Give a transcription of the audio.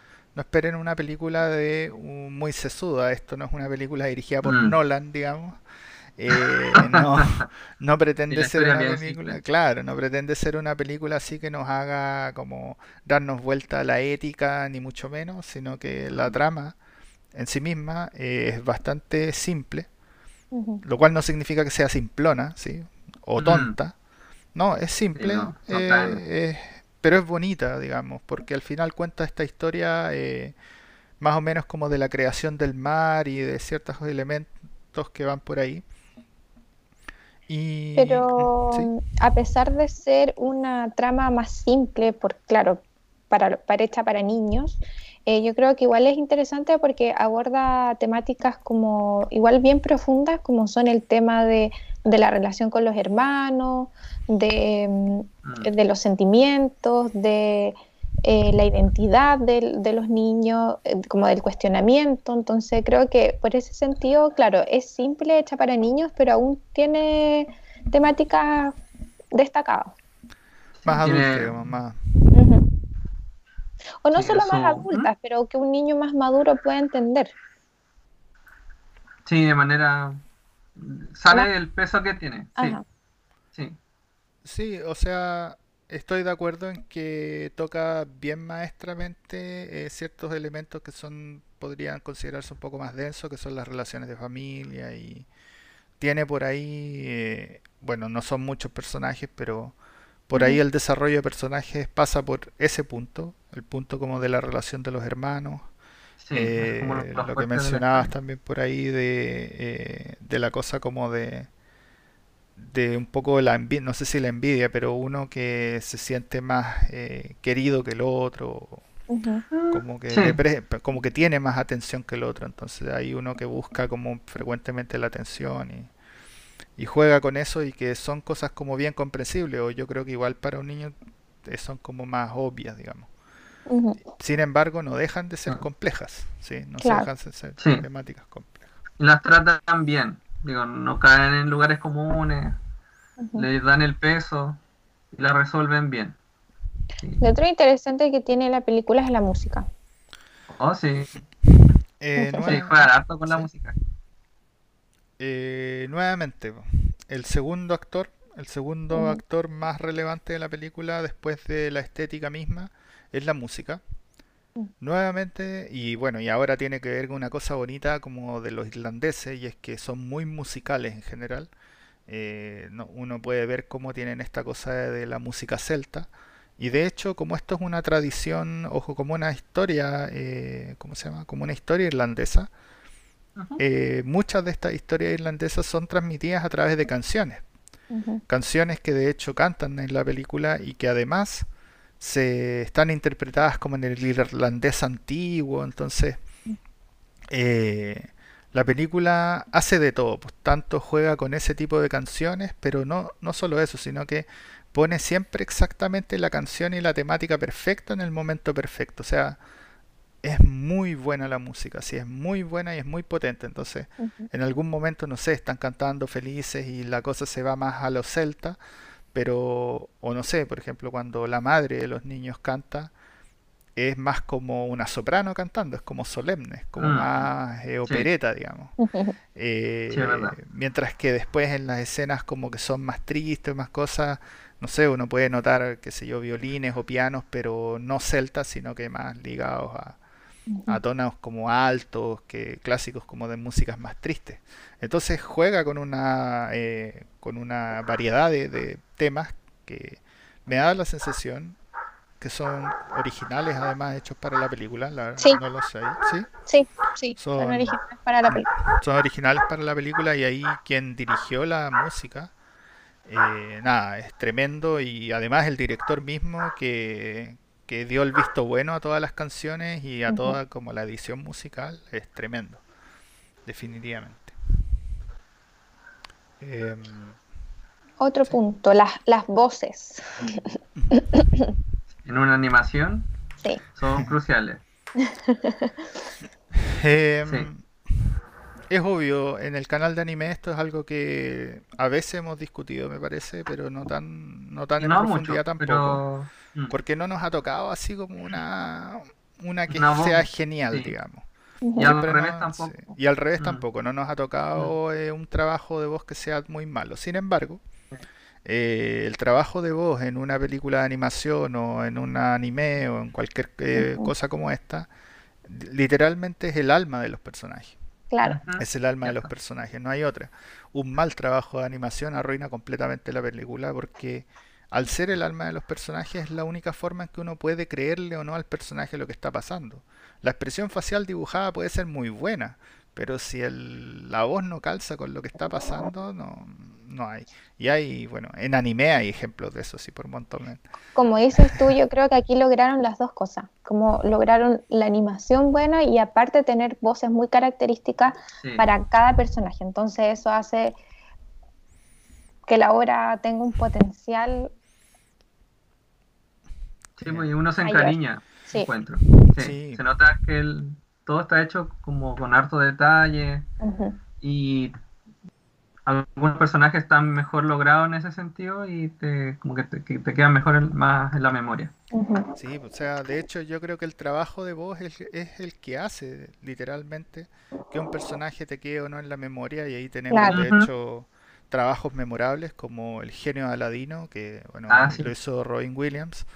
no esperen una película de un- muy sesuda. Esto no es una película dirigida por Mm. Nolan, digamos. Eh, no, pretende ser una película, claro, no pretende ser una película así que nos haga como darnos vuelta a la ética, ni mucho menos, sino que la trama en sí misma eh, es bastante simple lo cual no significa que sea simplona, ¿sí? O Mm. tonta, No, es simple, no, no eh, pero es bonita, digamos, porque al final cuenta esta historia eh, más o menos como de la creación del mar y de ciertos elementos que van por ahí. Y Pero sí, a pesar de ser una trama más simple, por claro, para, para hecha para niños, eh, yo creo que igual es interesante porque aborda temáticas como igual bien profundas, como son el tema de, de la relación con los hermanos, de, Mm. de los sentimientos, de eh, la identidad del- de los niños, eh, como del cuestionamiento. Entonces creo que por ese sentido, claro, es simple, hecha para niños, pero aún tiene temáticas destacadas. más digamos, más... O no Sí, solo eso- más adultas, pero que un niño más maduro pueda entender. Sí, de manera... Sale Hola. el peso que tiene. Sí, Ajá. sí. Sí, o sea, estoy de acuerdo en que toca bien maestramente eh, ciertos elementos que son, podrían considerarse un poco más densos, que son las relaciones de familia y tiene por ahí, eh, bueno, no son muchos personajes, pero por ahí el desarrollo de personajes pasa por ese punto, el punto como de la relación de los hermanos, Sí, eh, lo que mencionabas también por ahí de, de la cosa como de de un poco la envidia, no sé si la envidia, pero uno que se siente más eh, querido que el otro, como que Sí. le pre- como que tiene más atención que el otro, entonces hay uno que busca como frecuentemente la atención y, y juega con eso y que son cosas como bien comprensibles, o yo creo que igual para un niño eh, son como más obvias, digamos. Sin embargo, no dejan de ser Ah. complejas, ¿sí? No se dejan de ser Sí. temáticas complejas. Y las tratan bien. Digo, no caen en lugares comunes, Ujú. le dan el peso y la resuelven bien. Sí. Lo otro interesante que tiene la película es la música. Oh, sí. Eh, Sí, juegan harto con la sí. música. Eh, nuevamente, el segundo actor, el segundo actor más relevante de la película después de la estética misma es la música. Nuevamente, y bueno, y ahora tiene que ver con una cosa bonita como de los irlandeses, y es que son muy musicales en general. Eh, no- uno puede ver cómo tienen esta cosa de la música celta. Y de hecho, como esto es una tradición, ojo, como una historia, eh, ¿cómo se llama? Como una historia irlandesa, eh, muchas de estas historias irlandesas son transmitidas a través de canciones. Canciones que de hecho cantan en la película y que además se están interpretadas como en el irlandés antiguo. Entonces, eh, la película hace de todo, pues tanto juega con ese tipo de canciones, pero no, no solo eso, sino que pone siempre exactamente la canción y la temática perfecta en el momento perfecto. O sea, es muy buena la música, sí, es muy buena y es muy potente. Entonces, en algún momento, no sé, están cantando felices y la cosa se va más a los celtas, pero, o no sé, por ejemplo, cuando la madre de los niños canta, es más como una soprano cantando, es como solemne, es como Mm, más eh, sí. opereta, digamos. Eh, Sí, es verdad. mientras que después en las escenas como que son más tristes, más cosas, no sé, uno puede notar, qué sé yo, violines o pianos, pero no celtas, sino que más ligados a, a tonos como altos, que clásicos como de músicas más tristes. Entonces juega con una eh, con una variedad de, de temas que me da la sensación que son originales, además hechos para la película. La, Sí. No lo sé, ¿sí? Sí, sí, Son- son originales para la película. Son originales para la película y ahí quien dirigió la música, eh, nada, es tremendo y además el director mismo que, que dio el visto bueno a todas las canciones y a toda como la edición musical es tremendo, definitivamente. Em, Otro punto, las, las voces. En una animación Sí. son cruciales. Em, Sí. Es obvio, en el canal de anime esto es algo que a veces hemos discutido, me parece, pero no tan, no tan en No mucho, profundidad tampoco. pero... mm, Porque no nos ha tocado así como una, una que Una sea genial, sí. digamos. Y al revés no- tampoco. sí. Y al revés Mm. tampoco. No nos ha tocado eh, un trabajo de voz que sea muy malo. Sin embargo, eh, el trabajo de voz en una película de animación o en un anime o en cualquier eh, cosa como esta, literalmente es el alma de los personajes. Claro. Es el alma de los personajes, no hay otra. Un mal trabajo de animación arruina completamente la película porque al ser el alma de los personajes es la única forma en que uno puede creerle o no al personaje lo que está pasando. La expresión facial dibujada puede ser muy buena, pero si el- la voz no calza con lo que está pasando, no, no hay. Y hay, bueno, en anime hay ejemplos de eso, sí, por un montón. Como dices tú, yo creo que aquí lograron las dos cosas, como lograron la animación buena y aparte tener voces muy características Sí. para cada personaje. Entonces eso hace que la obra tenga un potencial, Sí, pues, y uno se encariña, sí, encuentro. Sí. Sí. Se nota que el- todo está hecho como con harto detalle y algunos personajes están mejor logrados en ese sentido y te, como que te, que te quedan mejor en- más en la memoria. Sí, o sea, de hecho yo creo que el trabajo de voz es, es el que hace literalmente que un personaje te quede o no en la memoria y ahí tenemos Claro. de hecho trabajos memorables como El genio de Aladino, que bueno, Ah, sí. lo hizo Robin Williams